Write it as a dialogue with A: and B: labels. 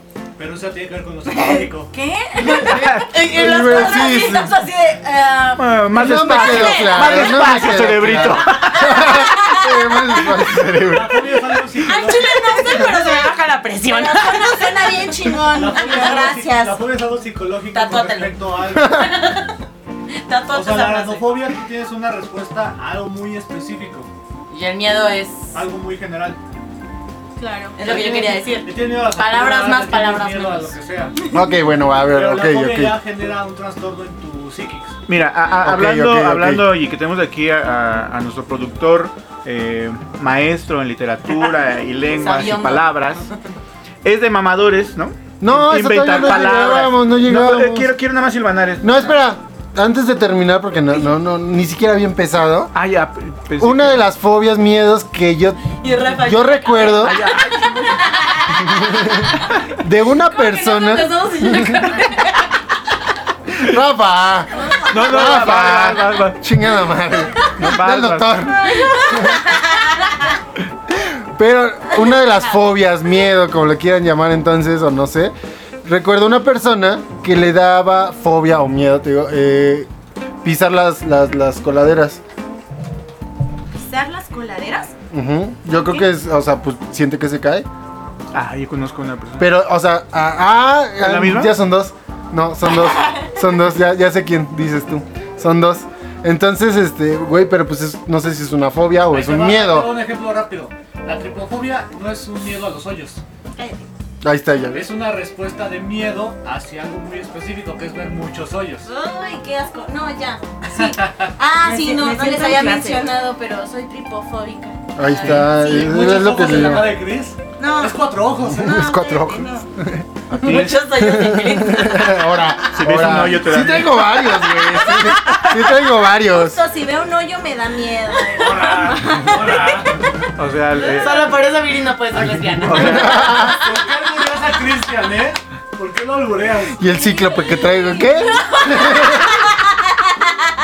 A: Pero eso tiene que ver con lo psicológico.
B: ¿Qué?
C: Y
D: las Sí, cosas sí, sí.
B: Estás así de. ah,
E: Ah, más
D: No me
E: despacio.
D: quedó claro,
E: más
D: no me
E: despacio,
D: quedó
E: cerebrito.
D: Eh, más despacio, cerebro.
A: La fobia es algo
C: Al
A: psicológico.
C: chile no sé, pero se me baja la presión.
B: pero suena- suena bien chingón.
A: La fobia es algo psi- La
B: Gracias.
A: fobia es algo psicológico con
C: Tatúatelo.
A: respecto a algo.
C: Tatuaje
A: O sea,
C: esa
A: la
C: frase.
A: aracnofobia tú tienes una respuesta a algo muy específico,
C: Y el miedo es.
A: algo muy general.
B: Claro.
C: Es lo que yo quería decir.
A: Le tienes miedo a las
C: Palabras
A: alturas,
C: más,
A: le tienes
C: palabras
A: miedo a
C: menos.
A: lo que sea.
D: Ok, bueno, va, a ver,
A: Pero la fobia ya
D: ok,
A: genera un trastorno en tu psiquis.
E: Mira, a- a-
D: Ok,
E: hablando,
D: ok, ok.
E: hablando y que tenemos aquí a, a- a nuestro productor, eh, maestro en literatura y lenguas y
C: Sabiondo.
E: palabras, es de mamadores, ¿no?
D: ok. No, eso todavía no llegábamos,
E: No,
D: no llegábamos.
E: eh, quiero, quiero nada más silvanar esto.
D: No, espera, antes de terminar, porque no, no, no, ni siquiera había empezado.
E: Ah, ya, p- pensé
D: Una
E: que-
D: de las fobias, miedos que yo,
C: Y Rafa.
D: yo recuerdo
E: Ah, ya,
D: de una
C: ¿Cómo que no
D: persona.
C: empezamos y ya acabamos?
D: Rafa, Ah,
E: No, no, va, va,
D: Rafa,
E: va, va.
D: chingada madre.
E: Va,
D: del
E: va.
D: doctor. Pero una de las fobias, miedo, como lo quieran llamar entonces, o no sé. Recuerdo una persona que le daba fobia o miedo, te digo, eh, pisar las, las, las coladeras.
B: ¿Pisar las coladeras?
D: Ujú. Yo creo que es, o sea, pues siente que se cae.
E: Ah, yo conozco una persona.
D: Pero, o sea, ah, ah,
E: ¿La
D: ah,
E: misma?
D: ya son dos. No, son dos. Son dos, ya, ya sé quién dices tú. Son dos. Entonces, este, güey, pero pues es- no sé si es una fobia o
A: Ahí
D: Oh, es
A: te
D: un
A: va,
D: miedo.
A: te doy un ejemplo rápido. La tripofobia no es un miedo a los hoyos.
D: Ahí está, ya ves.
A: Es una respuesta de miedo hacia algo muy específico, que es ver muchos hoyos.
B: Uy, qué asco. No, ya. Sí. Ah,
C: Me
B: sí,
C: si-
B: no,
C: me
B: no
C: siento
B: les
C: en
B: había
C: clase.
B: mencionado, pero soy tripofóbica.
D: Ahí está.
B: Sí,
D: es-
A: Muchos
D: es lo que
A: ojos
D: le
A: en la
D: digo.
A: cara de Chris.
B: No.
A: Es cuatro ojos. ¿eh?
B: no,
D: Es cuatro
B: espérate,
D: ojos.
B: no.
E: ¿A ti?
C: Muchos años de inglés.
D: Ahora,
E: Si ves
D: ahora.
E: un hoyo, te da
D: Sí
E: miedo.
D: tengo varios, güey. Sí, sí tengo varios.
B: Justo si veo un hoyo me da miedo. ¿verdad?
A: Hola, hola.
E: O sea, eh,
C: Solo por eso Viri no puede ser lesbiana.
E: o sea,
A: ¿Por qué albureas a Cristian, eh? ¿Por qué lo albureas?
D: Y el cíclope que traigo, ¿qué?